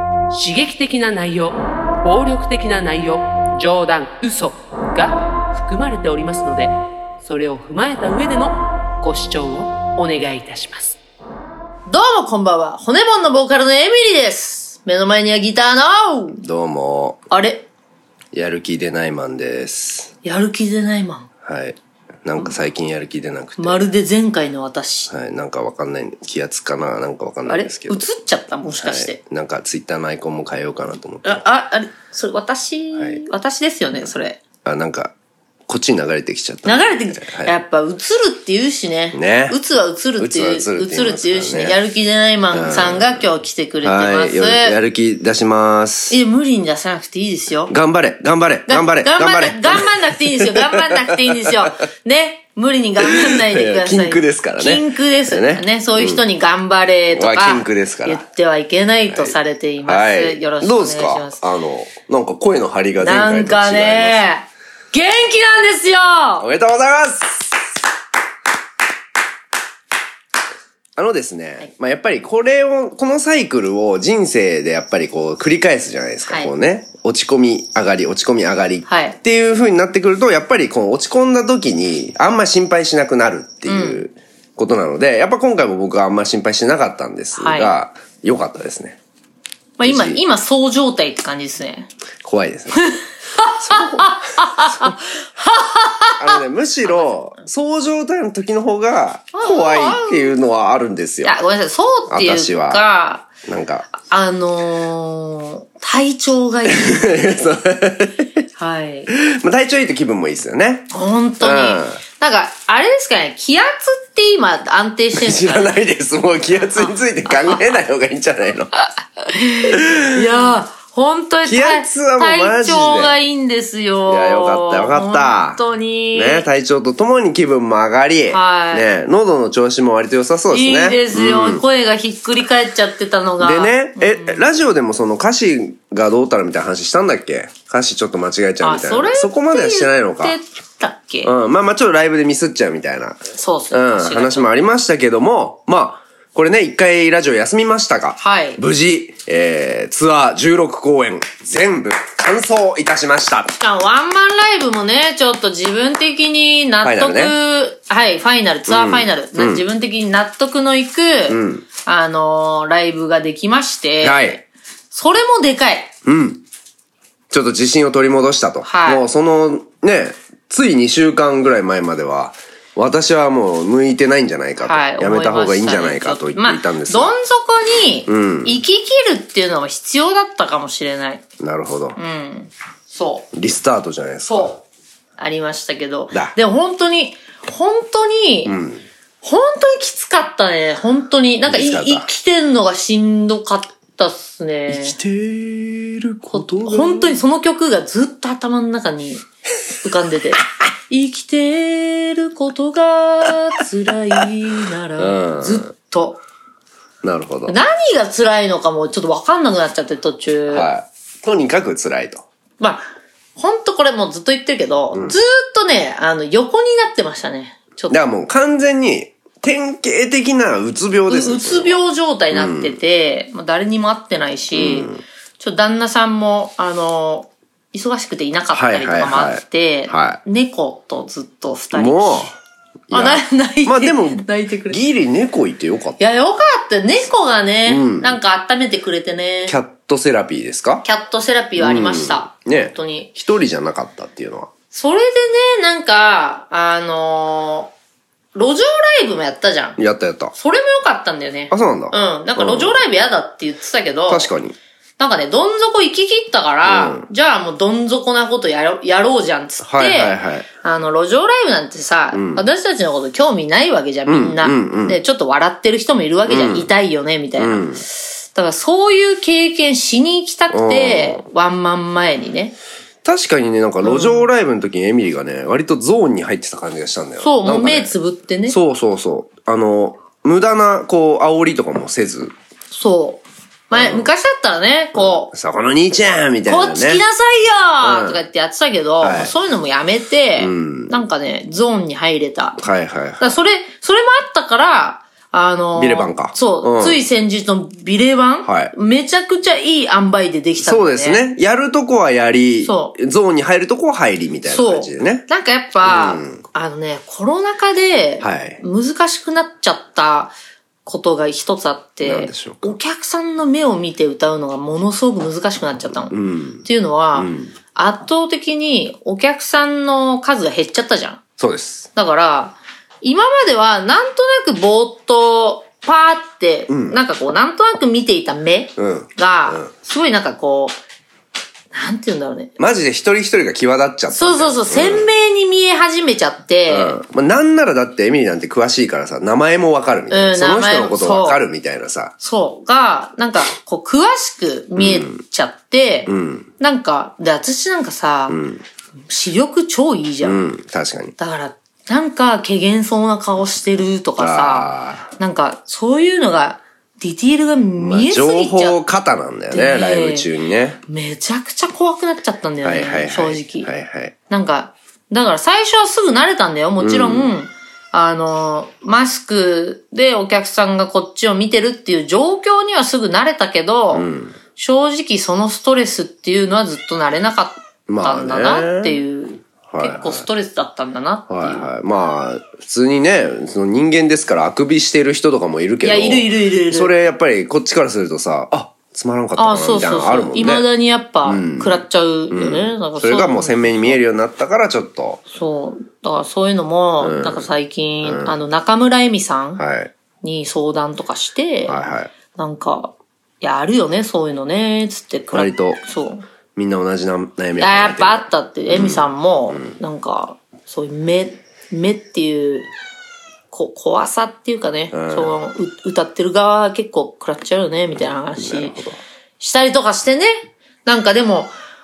刺激的な内容暴力的な内容冗談嘘が含まれておりますのでそれを踏まえた上でのご視聴をお願いいたしますどうもこんばんは、骨盆のボーカルのエミリーです。目の前にはギターの、どうも、あれやる気出ないマンです。やる気出ないマはい。なんか最近やる気出なくて。ン。まるで前回の私。はい。なんかわかんない。気圧かななんかわかんあないれで映っすけど。ちゃったもしかして。はい。なんかツイッターのアイコンも変えようかなと思って。あ、あ、あれそれ私、はい私ですよね、それ。あ、なんか、こっちに流れてきちゃっ流た。れてきて、はいやっぱ映るって言うしね。ねうつは映るっていう、うつは映うるってつって言いますからね言うしね。やる気出ないマンさんが今日来てくれてまはす。い。よやる気出します。いや、無理に出さなくていいですよ。頑張れ頑張れが頑張れ頑頑張張れれ頑張んなくていいんですよ。頑張んなくていいんですよ。 ね。無理に頑張んないでください。いや禁句ですからね禁句ですね。ねそういう人に頑張れとうんか。は禁句ですから言ってはいけないとされています。はい。よろしくどおう願でいしすかます。あの、なんか声の張りが前な回と違いんます。かね、元気なんですよおめでとうございますあのですね、まあやっぱりこれを、このサイクルを人生でやっぱりこう繰り返すじゃないですか、はいこうね、落ち込み上がり、落ち込み上がりはいっていう風になってくると、やっぱりこの落ち込んだ時にあんま心配しなくなるっていううことなので、やっぱ今回も僕はあんま心配してなかったんですはが、良、かったですね。まあ、今、嬉しい今、そう状態って感じですね。怖いですね。 そうあのね、むしろ、そう状態の時の方が怖いっていうのはあるんですいよ。や、ごめんなさい。そうっていう私かは、なんか、あのー、体調 がいい。はい。まあ、体調いいと気分もいいですよね。本当に。うんなんか、あれですかね、気圧って今安定してるんです 知からないです。もう気圧について考えない方がいいんじゃないのいやー、本当に気圧はもうマ体ジで調がいいんですよ。いやよかったよかった本当に。ね、体調とともに気分も上がり、はいね、喉の調子も割と良さそうですいいね。ですよ、うん声がひっくり返っちゃってたのが。でね、え、ラジオでもその歌詞がどうたらみたいな話したんだっけ歌詞ちょっと間違えちゃうあ、みたいそれな。そこまではしてないのかっ。て言ってたっけ、うん、まあまあちょっとライブでミスっちゃうみたいな、そうそうう。ん、知ら話もありましたけども、まあ、これね、一回ラジオ休みましたが、はい無事、えー、ツアー16公演全部完走いたしました。しかもワンマンライブもね、ちょっと自分的に納得、ファイナはい、ファイナル、ツアーファイナル、な自分的に納得のいく、あのーライブができまして、はい。それもでかい。ちょっと自信を取り戻したと。はいもうその、ね、つい2週間ぐらい前までは、私はもう向いてないんじゃないかと。はい、やめた方がいいんじゃないかと思言ましたっねていたんですが、まあ、どん底に、生き切るっていうのは必要だったかもしれない。なるほど、そう。リスタートじゃないですか。そう。ありましたけどだ。でも本当に、本当に、本当にきつかったね。本当に。なんかいきつかった生きてんのがしんどかったっすね。生きてることが本当にその曲がずっと頭の中 に浮かんでて。生きてることが辛いなうら、んずっと。なるほど。何が辛いのかもちょっとわかんなくなっちゃって途中。はい。とにかく辛いと。まあ、ほんとこれもうずっと言ってるけど、ずーっとね、あの、横になってましたね。ちょっだと。からもう完全に典型的なうつ病うですねうつ病状態になってて、まあ誰にも会ってないし、ちょっと旦那さんも、あの、忙しくていなかったりとかもあって、はいはいはいはい猫とずっと二人きり。もう。あ、いやな泣いて、まあでも、泣いてくれいギリ猫いてよかった。や、よかったよ。猫がね、うんなんか温めてくれてね。キャットセラピーですかキャットセラピーはありました。うんね本当に。一人じゃなかったっていうのは。それでね、なんか、あのー路上ライブもやったじゃん。やったやった。それも良かったんだよね。あ、そうなんだ。うん。なんか路上ライブ嫌だって言ってたけど、確かに。なんかね、どん底行き切ったから、うんじゃあもうどん底なことやろやろうじゃんっつって、はいはいはいあの、路上ライブなんてさ、私たちのこと興味ないわけじゃん、みんな、うんうんうんで、ちょっと笑ってる人もいるわけじゃん、痛いよね、みたいな。うん。だからそういう経験しに行きたくて、ワンマン前にね。確かにね、なんか路上ライブの時にエミリーがね、割とゾーンに入ってた感じがしたんだよ。そう、もなうんかね目つぶってね。そうそうそう。あの、無駄な、こう、煽りとかもせず。そう。前、昔だったらね、こう、そこの兄ちゃんみたいこなね。っち来なさいよ、うんとか言ってやってたけど、はいもうそういうのもやめて、んなんかね、ゾーンに入れた。だはいはいはい。からそれ、それもあったから、あのービレバンかそう、うんつい先日のビレバン、はいめちゃくちゃいい塩梅でできたんそだうです。ね。やるとこはやり、ゾそーンに入るとこは入りみたいなそ感じでう。ね。なんかやっぱ、うんあのね、コロナ禍ではい、難しくなっちゃったことが一つあっなんてでしょう、かお客さんの目を見て歌うのがものすごく難しくなっちゃったの。うん。っていうのは、ん圧倒的にお客さんの数が減っちゃったじゃん。そうです。だから、今まではなんとなくぼーっと、パーって、んなんかこう、なんとなく見ていた目うんうんが、すごいなんかこう、なんて言うんだろうね。マジで一人一人が際立っちゃった。そうそうそう、鮮明に見え始めちゃって、うんまあ、なんならだってエミリーなんて詳しいからさ、名前もわかるみたいな、うんその名前人のことわかるみたいなさ。そう、が、なんか、こう、詳しく見えちゃって、うん。なんか、で、私なんかさ、ん視力超いいじゃん。うん。確かに。だから、なんか、怪げそうな顔してるとかさ、あなんか、そういうのが、ディティールがーまあ見えす情ぎちゃ報う。過多なんだよねね、えライブ中にね。めちゃくちゃ怖くなっちゃったんだよはね、いはいはい。正直。はいはい。なんか、だから最初はすぐ慣れたんだよ。もちろん、あの、マスクでお客さんがこっちを見てるっていう状況にはすぐ慣れたけど、正直そのストレスっていうのはずっと慣れなかったんだなっていう、まあね結構ストレスだったんだなっていう。はいはい。まあ、普通にね、その人間ですからあくびしてる人とかもいるけいど。や、いるいるいるいる。それやっぱりこっちからするとさ、あ、つまらんかったあかあ、なそみうたいそなうのあそるうも。んね。未だにやっぱ、食らっちゃうよね。なんかそれがもう鮮明に見えるようになったからちょっと。そう。だからそういうのも、なんか最近、あの、中村恵美さんはい。に相談とかして、はいはい。なんか、いや、あるよね、そういうのね、つって、くら割とそう。みんな同じな悩みをあやっぱあ抱ったって、エミさんも、なんか、そういう目、目っていう、こ怖さっていうかね、そのう歌ってる側は結構食らっちゃうよね、みたいな話したりとかしてね。なんかでも、